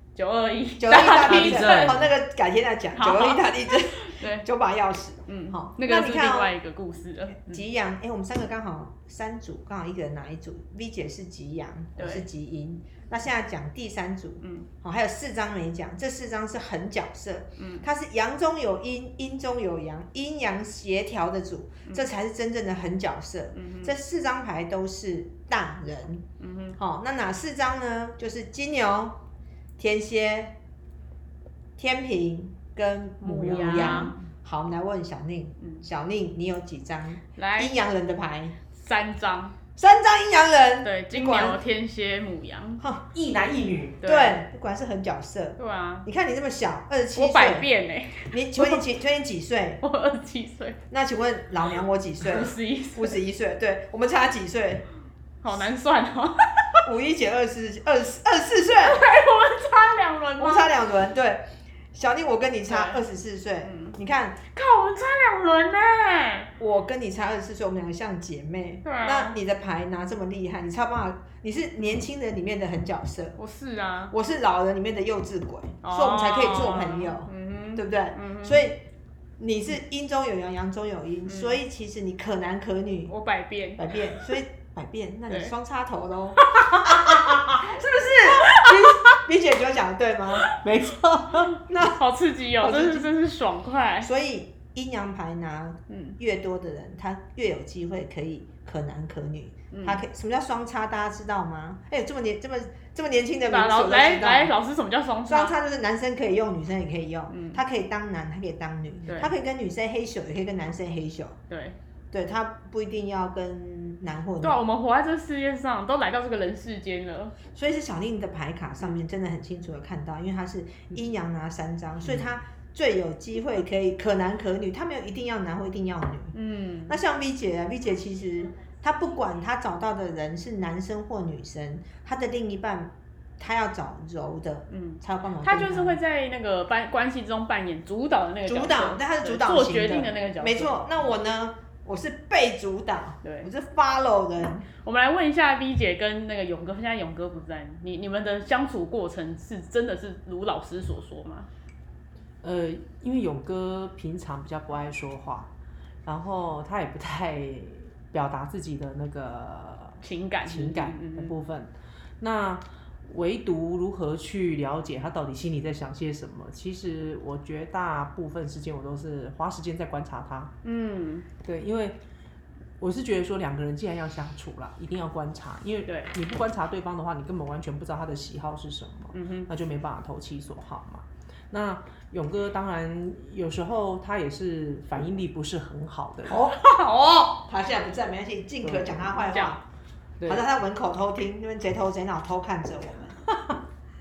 九二一九二一大地地震震，哦，那个改天再讲。好九二一大地震， 对，九把钥匙， 嗯，好那那个你是看哦另外一个故事了。嗯吉阳，哎，我们三个刚好三组，刚好一个人拿一组。V 姐是吉阳，我对是吉阴。那现在讲第三组，嗯，好，还有四张没讲，这四张是很角色，嗯，它是阳中有阴，阴中有阳，阴阳协调的组，这才是真正的狠角色。嗯这四张牌都是大人，哼，嗯哼，好、那哪四张呢？就是金牛、天蝎、天平跟母母羊。羊好，我们来问小宁，嗯哎小宁你有几张来阴阳人的牌？三张，三张阴阳人，对，金不管牛、天蝎、母羊，一男一女，对，果然是狠角色。对啊，你看你这么小，二十七我百岁，变哎，你请问你几？请问你几岁？我二十七岁，那请问老娘我几岁五？十一 岁，五十一岁，对我们差几岁？好难算哦，五一减二四，二十二十四岁。差两轮我吗们？ 差两轮，对。小弟，我跟你差二对十四岁嗯，你看靠，我们差两轮呢，我跟你差二十四岁，我们两个像姐妹。对啊那你的牌拿这么厉害，你差不多，你是年轻人里面的狠角色，我是啊，我是老人里面的幼稚鬼，所以我们才可以做朋友哦，嗯对不对？哼，嗯嗯哼，所以你是阴中有阳，阳中有阴，所以其实你可男可女，我百变，百变，所以百变，那你对双插头 喽，是不是？你你姐就讲得对吗？没错， 好刺激哦，好真刺是激真是爽快，所以阴阳牌拿嗯越多的人，他越有机会可以可男可女。嗯，他可以什么叫双叉？大家知道吗？哎、有这么年这么这么年轻的来名词我啊老都知道来来，老师什么叫双双杀？叉就是男生可以用，女生也可以用。嗯他可以当男，他可以当女对，他可以跟女生黑手，也可以跟男生黑手。对，对他不一定要跟男或女对啊，，我们活在这世界上，都来到这个人世间了，所以是小令的牌卡上面真的很清楚的看到，因为他是嗯阴阳拿三张，所以他最有机会可以可男可女，他没有一定要男或一定要女。嗯，那像 V 姐啊，V 姐其实她不管她找到的人是男生或女生，她的另一半她要找柔的，嗯。才有办法。他就是会在那个关关系中扮演主导的那个角色主导但他是对主导做型决的定的那个角色。没错。那我呢，我是被主导，对我是 follow 人。我们来问一下 V 姐跟那个勇哥，现在勇哥不在，你你们的相处过程是真的是如老师所说吗？呃，因为勇哥平常比较不爱说话，然后他也不太表达自己的那个情感情感嗯的嗯部分。那唯独如何去了解他到底心里在想些什么，其实我绝大部分时间我都是花时间在观察他。嗯，对，因为我是觉得说两个人既然要相处啦，一定要观察，因为对，你不观察对方的话，你根本完全不知道他的喜好是什么。嗯哼，那就没办法投其所好嘛。那勇哥当然有时候他也是反应力不是很好的，哦，好哦，她现在不在，没关系，尽可讲她坏这样话，对好，像她闻口偷听，因为贼头贼脑偷看着我们。